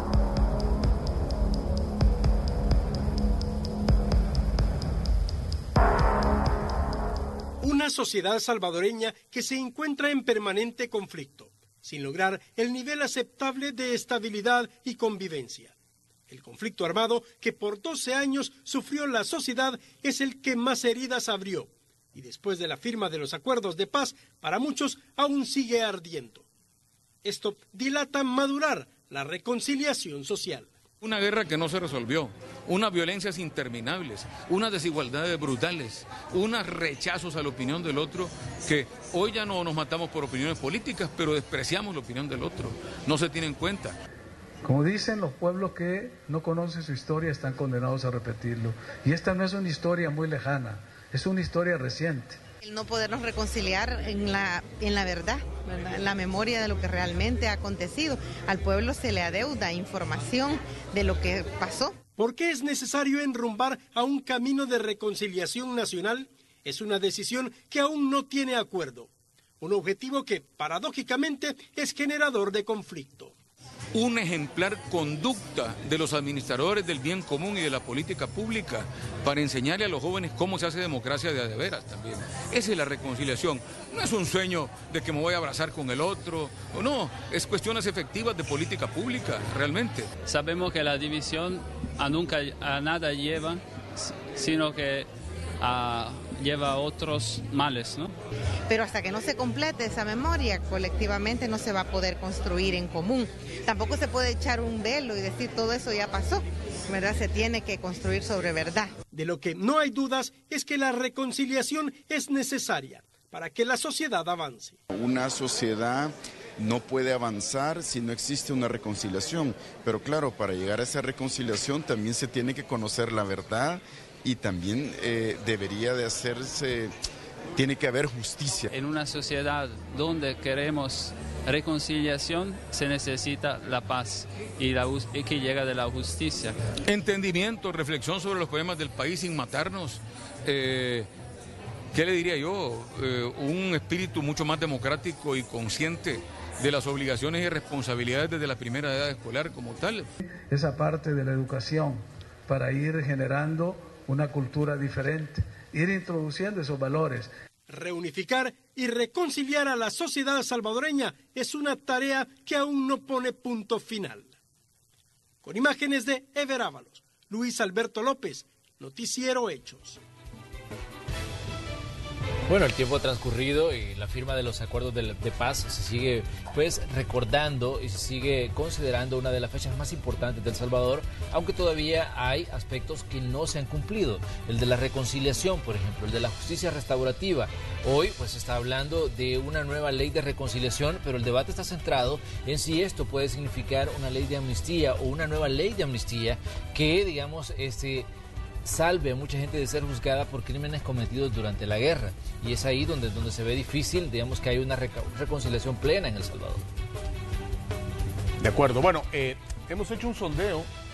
Sociedad salvadoreña que se encuentra en permanente conflicto, sin lograr el nivel aceptable de estabilidad y convivencia. El conflicto armado que por 12 años sufrió la sociedad es el que más heridas abrió y después de la firma de los acuerdos de paz, para muchos aún sigue ardiendo. Esto dilata madurar la reconciliación social. Una guerra que no se resolvió, unas violencias interminables, unas desigualdades brutales, unos rechazos a la opinión del otro, que hoy ya no nos matamos por opiniones políticas, pero despreciamos la opinión del otro, no se tiene en cuenta. Como dicen los pueblos que no conocen su historia están condenados a repetirlo. Y esta no es una historia muy lejana, es una historia reciente. El no podernos reconciliar en la, en la verdad, en la memoria de lo que realmente ha acontecido. Al pueblo se le adeuda información de lo que pasó. ¿Por qué es necesario enrumbar a un camino de reconciliación nacional? Es una decisión que aún no tiene acuerdo. Un objetivo que, paradójicamente, es generador de conflicto una ejemplar conducta de los administradores del bien común y de la política pública para enseñarle a los jóvenes cómo se hace democracia de de veras también. Esa es la reconciliación. No es un sueño de que me voy a abrazar con el otro, o no, es cuestiones efectivas de política pública, realmente. Sabemos que la división a nunca a nada lleva, sino que a lleva otros males, ¿no? Pero hasta que no se complete esa memoria, colectivamente no se va a poder construir en común. Tampoco se puede echar un velo y decir todo eso ya pasó. ¿verdad? Se tiene que construir sobre verdad. De lo que no hay dudas es que la reconciliación es necesaria para que la sociedad avance. Una sociedad no puede avanzar si no existe una reconciliación. Pero claro, para llegar a esa reconciliación también se tiene que conocer la verdad y también eh, debería de hacerse, tiene que haber justicia. En una sociedad donde queremos reconciliación se necesita la paz y, la, que llega de la justicia. Entendimiento, reflexión sobre los problemas del país sin matarnos. Eh, ¿Qué le diría yo? Eh, un espíritu mucho más democrático y consciente de las obligaciones y responsabilidades desde la primera edad escolar como tal. Esa parte de la educación para ir generando una cultura diferente, ir introduciendo esos valores. Reunificar y reconciliar a la sociedad salvadoreña es una tarea que aún no pone punto final. Con imágenes de Ever Ábalos, Luis Alberto López, Noticiero Hechos. Bueno, el tiempo ha transcurrido y la firma de los acuerdos de, paz se sigue pues recordando y se sigue considerando una de las fechas más importantes del Salvador, aunque todavía hay aspectos que no se han cumplido. El de la reconciliación, por ejemplo, el de la justicia restaurativa. Hoy pues se está hablando de una nueva ley de reconciliación, pero el debate está centrado en si esto puede significar una ley de amnistía o una nueva ley de amnistía que, digamos, este salve a mucha gente de ser juzgada por crímenes cometidos durante la guerra. Y es ahí donde, donde se ve difícil, digamos, que hay una reconciliación plena en El Salvador. De acuerdo. Bueno, eh, hemos hecho un sondeo,